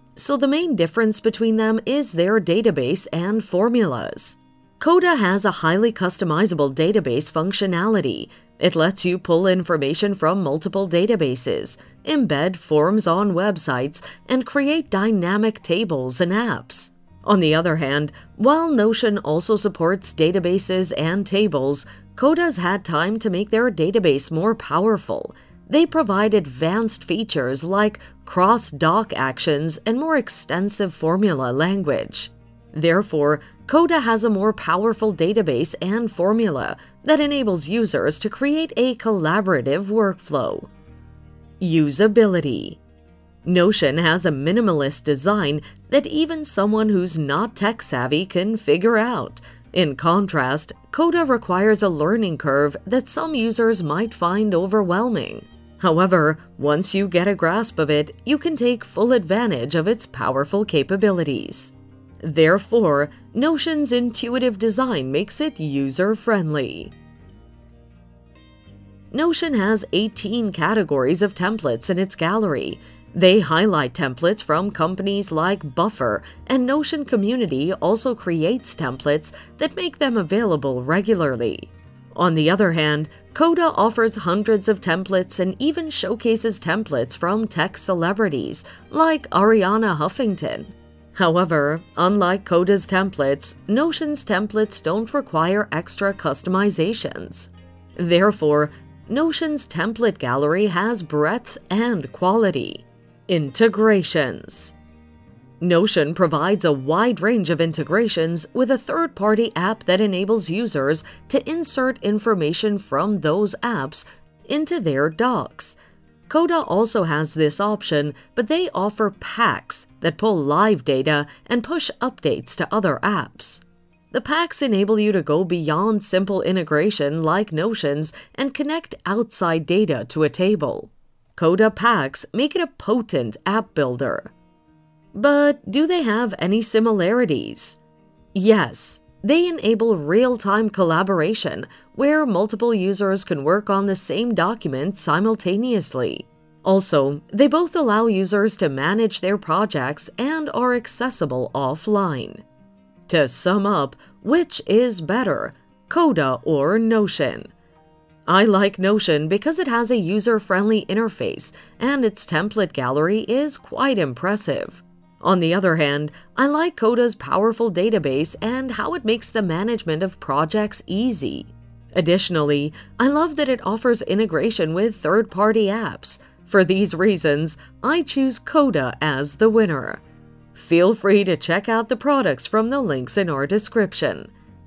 So the main difference between them is their database and formulas. Coda has a highly customizable database functionality. It lets you pull information from multiple databases, embed forms on websites, and create dynamic tables and apps. On the other hand, while Notion also supports databases and tables, Coda's had time to make their database more powerful. They provide advanced features like cross-doc actions and more extensive formula language. Therefore, Coda has a more powerful database and formula that enables users to create a collaborative workflow. Usability Notion has a minimalist design that even someone who's not tech savvy can figure out. In contrast, Coda requires a learning curve that some users might find overwhelming. However, once you get a grasp of it, you can take full advantage of its powerful capabilities. Therefore, Notion's intuitive design makes it user-friendly. Notion has 18 categories of templates in its gallery. They highlight templates from companies like Buffer, and Notion Community also creates templates that make them available regularly. On the other hand, Coda offers hundreds of templates and even showcases templates from tech celebrities like Arianna Huffington. However, unlike Coda's templates, Notion's templates don't require extra customizations. Therefore, Notion's template gallery has breadth and quality. Integrations Notion provides a wide range of integrations with a third-party app that enables users to insert information from those apps into their docs – Coda also has this option, but they offer packs that pull live data and push updates to other apps. The packs enable you to go beyond simple integration like Notions and connect outside data to a table. Coda packs make it a potent app builder. But do they have any similarities? Yes, they enable real-time collaboration, where multiple users can work on the same document simultaneously. Also, they both allow users to manage their projects and are accessible offline. To sum up, which is better, Coda or Notion? I like Notion because it has a user-friendly interface and its template gallery is quite impressive. On the other hand, I like Coda's powerful database and how it makes the management of projects easy. Additionally, I love that it offers integration with third-party apps. For these reasons, I choose Coda as the winner. Feel free to check out the products from the links in our description.